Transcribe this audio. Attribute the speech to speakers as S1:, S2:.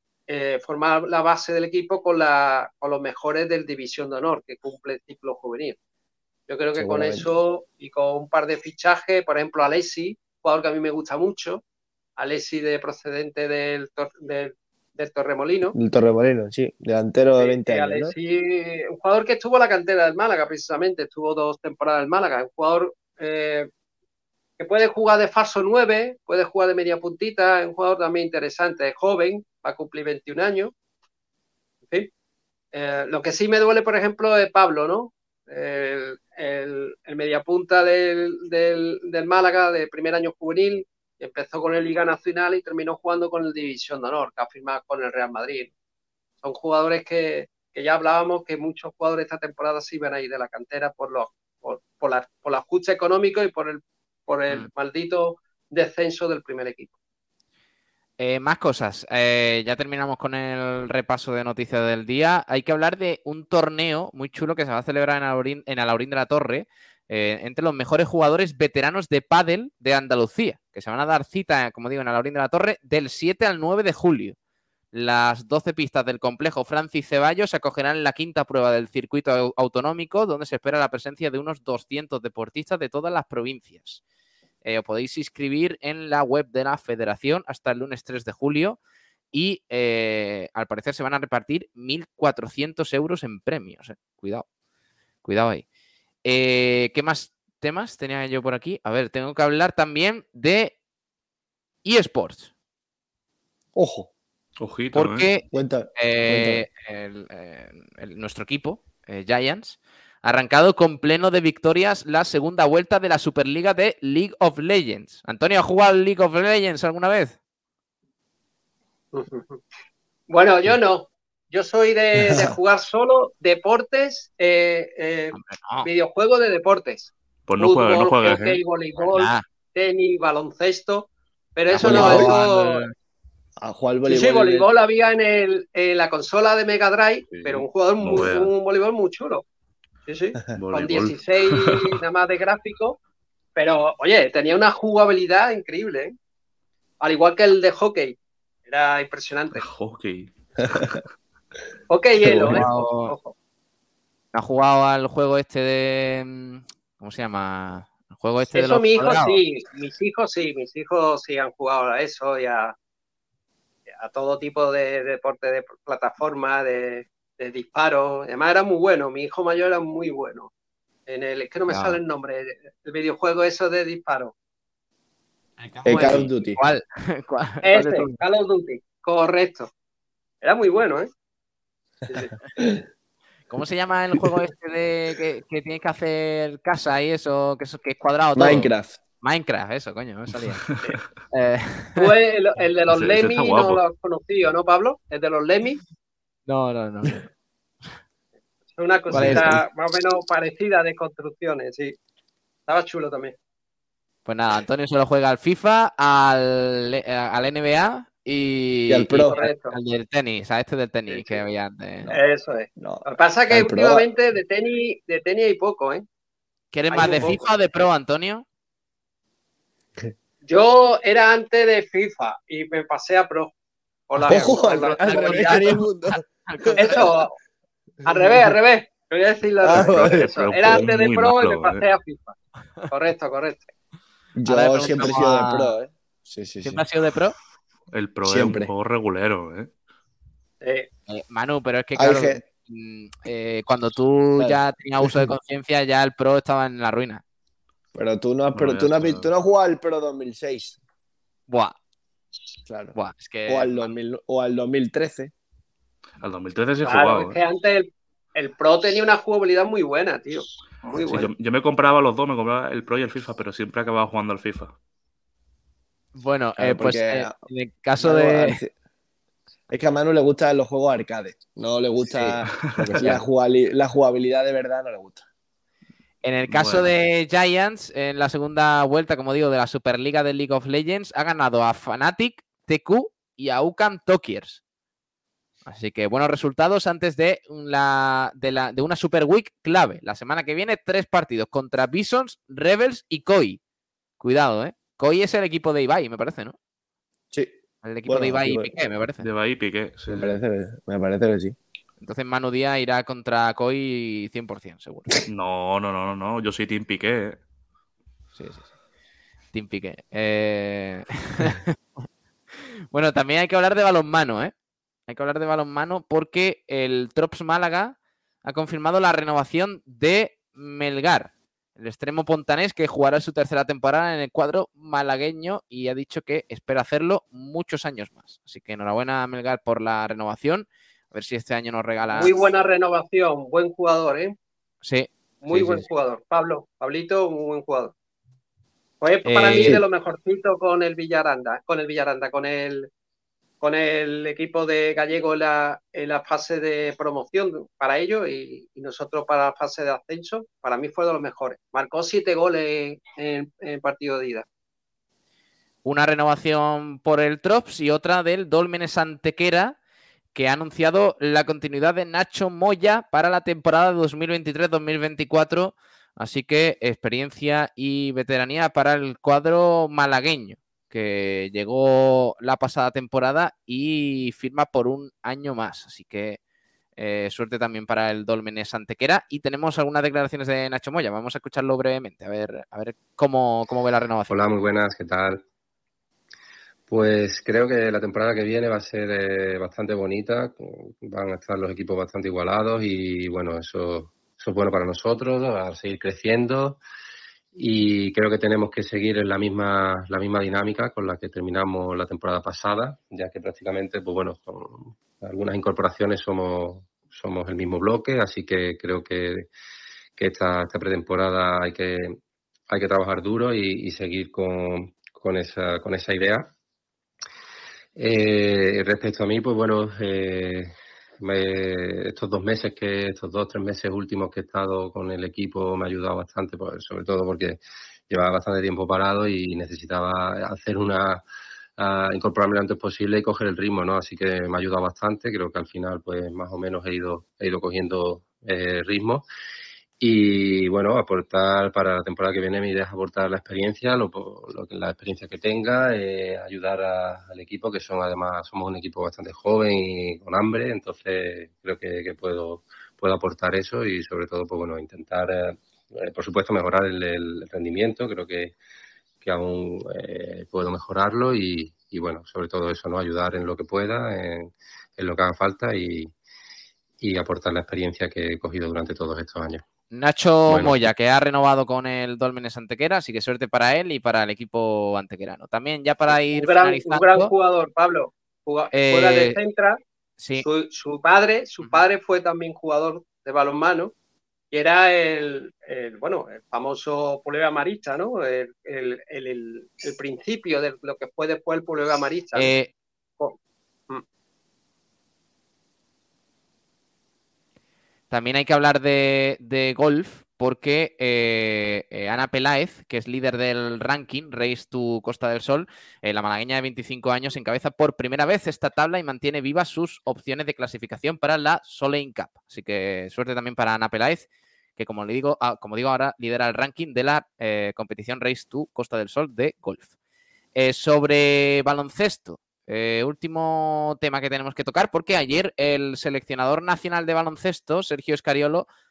S1: eh, formar la base del equipo con, la, con los mejores del División de Honor, que cumple el ciclo juvenil. Yo creo que con eso y con un par de fichajes, por ejemplo, Alessi, jugador que a mí me gusta mucho, Alessi de procedente del, del, del Torremolino.
S2: El Torremolino, sí, delantero de 20 años.
S1: un jugador que estuvo en la cantera del Málaga, precisamente, estuvo dos temporadas en Málaga, un jugador eh, que puede jugar de falso 9, puede jugar de media puntita, es un jugador también interesante, es joven, va a cumplir 21 años. En fin. Eh, lo que sí me duele, por ejemplo, es Pablo, ¿no? El, mediapunta del, del, Málaga de primer año juvenil, empezó con el Liga Nacional y terminó jugando con el División de Honor, que ha firmado con el Real Madrid. Son jugadores que, que ya hablábamos que muchos jugadores esta temporada sí iban a ir de la cantera por los por, por, la, por el ajuste económico y por el, por el mm. maldito descenso del primer equipo.
S3: Eh, más cosas. Eh, ya terminamos con el repaso de noticias del día. Hay que hablar de un torneo muy chulo que se va a celebrar en Alaurín, en Alaurín de la Torre eh, entre los mejores jugadores veteranos de pádel de Andalucía, que se van a dar cita, como digo, en Alaurín de la Torre del 7 al 9 de julio. Las 12 pistas del complejo Francis Ceballos se acogerán en la quinta prueba del circuito autonómico, donde se espera la presencia de unos 200 deportistas de todas las provincias. Eh, os podéis inscribir en la web de la federación hasta el lunes 3 de julio y eh, al parecer se van a repartir 1.400 euros en premios. Eh. Cuidado, cuidado ahí. ¿Qué más temas tenía yo por aquí? A ver, tengo que hablar también de eSports.
S2: Ojo.
S4: Ojito,
S3: porque nuestro equipo, Giants, arrancado con pleno de victorias la segunda vuelta de la Superliga de League of Legends. Antonio, ¿ha jugado League of Legends alguna vez?
S1: Bueno, yo no. Yo soy de, jugar solo deportes, eh, eh, videojuegos de deportes.
S4: Pues no juegas, no juegas.
S1: Hockey, ¿eh? voleibol, tenis, baloncesto. Pero eso no, eso...
S2: A jugar voleibol.
S1: Sí, voleibol había en, el, en la consola de Mega Drive, pero un jugador muy, un voleibol muy chulo. Sí, sí, con 16 nada más de gráfico. Pero, oye, tenía una jugabilidad increíble, ¿eh? Al igual que el de hockey. Era impresionante.
S4: Hockey.
S1: hockey hielo, ¿eh? Ojo.
S3: ¿Ha jugado al juego este de. Mm, ¿Cómo se llama? El juego este
S1: eso
S3: de
S1: mis hijos sí, mis hijos sí, mis hijos sí han jugado a eso y a, a todo tipo de deporte de plataforma, de, de disparos. Además era muy bueno, mi hijo mayor era muy bueno. En el, es que no me sale el nombre, el videojuego eso de disparos.
S2: El Call of Duty.
S3: ¿Cuál?
S1: Este, Call of Duty, correcto. Era muy bueno, ¿eh?
S3: ¿Cómo se llama el juego este de que, tienes que hacer casa y eso, que, es, que es cuadrado?
S2: Minecraft.
S3: Minecraft, eso, coño, me salía.
S1: eh. el, el, de los Lemmy no lo has conocido, ¿no, Pablo? El de los Lemmy.
S3: No, no, no.
S1: Es una cosita más o menos parecida de construcciones, sí. Estaba chulo también.
S3: Pues nada, Antonio solo juega al FIFA, al, al NBA y,
S2: y, al Pro.
S3: al del tenis, a este del tenis sí, que había antes.
S1: Eso es. No. Lo que pasa es que últimamente de tenis, de tenis hay poco, ¿eh?
S3: ¿Quieres más de FIFA o de Pro, Antonio?
S1: Yo era antes de FIFA y me pasé a Pro.
S2: Hola, Ojo, al, al, al, al,
S1: eso, al revés, al revés. Voy a decirlo ah, vale, Era antes de Pro malo, y me pasé eh. a FIFA. Correcto, correcto.
S2: Yo ver, siempre he sido de Pro, ¿eh?
S3: Sí, sí, ¿Siempre sí. has sido de Pro?
S4: El Pro siempre. es un juego regulero, ¿eh?
S3: Eh, Manu, pero es que claro, que... Mm, eh, cuando tú claro. ya tenías uso de conciencia, ya el Pro estaba en la ruina.
S2: Pero tú no has, pero tú no has, tú no has jugado al Pro 2006.
S3: Buah.
S2: Claro.
S3: Buah, es que...
S2: o, al 2000, o al 2013.
S4: Al 2013 sí he claro, jugado.
S1: Es que ¿eh? antes el, el, Pro tenía una jugabilidad muy buena, tío. Muy
S4: sí,
S1: buena.
S4: Yo, yo, me compraba los dos, me compraba el Pro y el FIFA, pero siempre acababa jugando al FIFA.
S3: Bueno, claro, eh, pues eh, en el caso Manu, de.
S2: Es que a Manu le gustan los juegos arcade. No le gusta sí. la, jugabilidad, la, jugabilidad de verdad, no le gusta.
S3: En el caso bueno. de Giants, en la segunda vuelta, como digo, de la Superliga de League of Legends, ha ganado a Fnatic, TQ y a UCAM Tokiers. Así que buenos resultados antes de, la, de, la, de una Super Week clave. La semana que viene, tres partidos contra Bisons, Rebels y Koi. Cuidado, ¿eh? Koi es el equipo de Ibai, me parece, ¿no?
S2: Sí.
S3: El equipo bueno, de Ibai y Piqué, me parece.
S4: De Ibai y Piqué, sí.
S2: Me parece, me parece que sí.
S3: Entonces Manu Díaz irá contra Koi 100%, seguro.
S4: No, no, no, no, no. Yo soy Team Piqué. ¿eh?
S3: Sí, sí, sí. Team Piqué. Eh, bueno, también hay que hablar de balonmano, ¿eh? Hay que hablar de balonmano porque el Trops Málaga ha confirmado la renovación de Melgar, el extremo pontanés que jugará su tercera temporada en el cuadro malagueño y ha dicho que espera hacerlo muchos años más. Así que enhorabuena Melgar por la renovación. A ver si este año nos regala.
S1: Muy buena renovación, buen jugador, ¿eh?
S3: Sí.
S1: Muy buen jugador. Pablo, Pablito, muy buen jugador. Pues para mí de lo mejorcito con el Villaranda, con el Villaranda, con el con el equipo de Gallego en la, fase de promoción para ellos y, nosotros para la fase de ascenso, para mí fue de los mejores. Marcó siete goles en, el partido de ida.
S3: Una renovación por el Trops y otra del Dolmenes Antequera, que ha anunciado la continuidad de Nacho Moya para la temporada 2023-2024. Así que experiencia y veteranía para el cuadro malagueño que llegó la pasada temporada y firma por un año más. Así que eh, suerte también para el Dolmenes Antequera. Y tenemos algunas declaraciones de Nacho Moya. Vamos a escucharlo brevemente, a ver, a ver cómo, cómo ve la renovación.
S5: Hola, muy buenas, ¿qué tal? Pues creo que la temporada que viene va a ser eh, bastante bonita, van a estar los equipos bastante igualados y bueno, eso, es bueno para nosotros, a seguir creciendo y creo que tenemos que seguir en la misma, la misma dinámica con la que terminamos la temporada pasada, ya que prácticamente, pues bueno, con algunas incorporaciones somos, somos el mismo bloque, así que creo que, esta, esta, pretemporada hay que, hay que trabajar duro y, seguir con, esa, con esa idea. Eh, respecto a mí, pues bueno, eh, estos dos meses que, estos dos, tres meses últimos que he estado con el equipo me ha ayudado bastante, pues, sobre todo porque llevaba bastante tiempo parado y necesitaba hacer una, incorporarme lo antes posible y coger el ritmo, ¿no? Así que me ha ayudado bastante, creo que al final pues más o menos he ido, he ido cogiendo eh, ritmo y bueno, aportar para la temporada que viene mi idea es aportar la experiencia, lo, lo la experiencia que tenga, eh, ayudar al equipo, que son además, somos un equipo bastante joven y con hambre, entonces creo que, puedo, puedo aportar eso y sobre todo, pues bueno, intentar, eh, por supuesto, mejorar el, rendimiento, creo que, que aún eh, puedo mejorarlo y, y, bueno, sobre todo eso, ¿no? Ayudar en lo que pueda, en, en lo que haga falta y, y aportar la experiencia que he cogido durante todos estos años.
S3: Nacho Moya, que ha renovado con el Dolmenes Antequera, así que suerte para él y para el equipo antequerano. También ya para ir
S1: un gran, un gran jugador, Pablo. Fuera de eh, Centra. Su, padre, su padre fue también jugador de balonmano y era el, bueno, el famoso Puleva Marista, ¿no? El, principio de lo que fue después el Puleva Marista. Eh,
S3: También hay que hablar de, golf porque eh, eh, Ana Peláez, que es líder del ranking Race to Costa del Sol, eh, la malagueña de 25 años, encabeza por primera vez esta tabla y mantiene vivas sus opciones de clasificación para la Soleil Cup. Así que suerte también para Ana Peláez, que como, le digo, ah, como digo ahora, lidera el ranking de la competición Race to Costa del Sol de golf. sobre baloncesto, eh, último tema que tenemos que tocar, porque ayer el seleccionador nacional de baloncesto, Sergio Escariolo,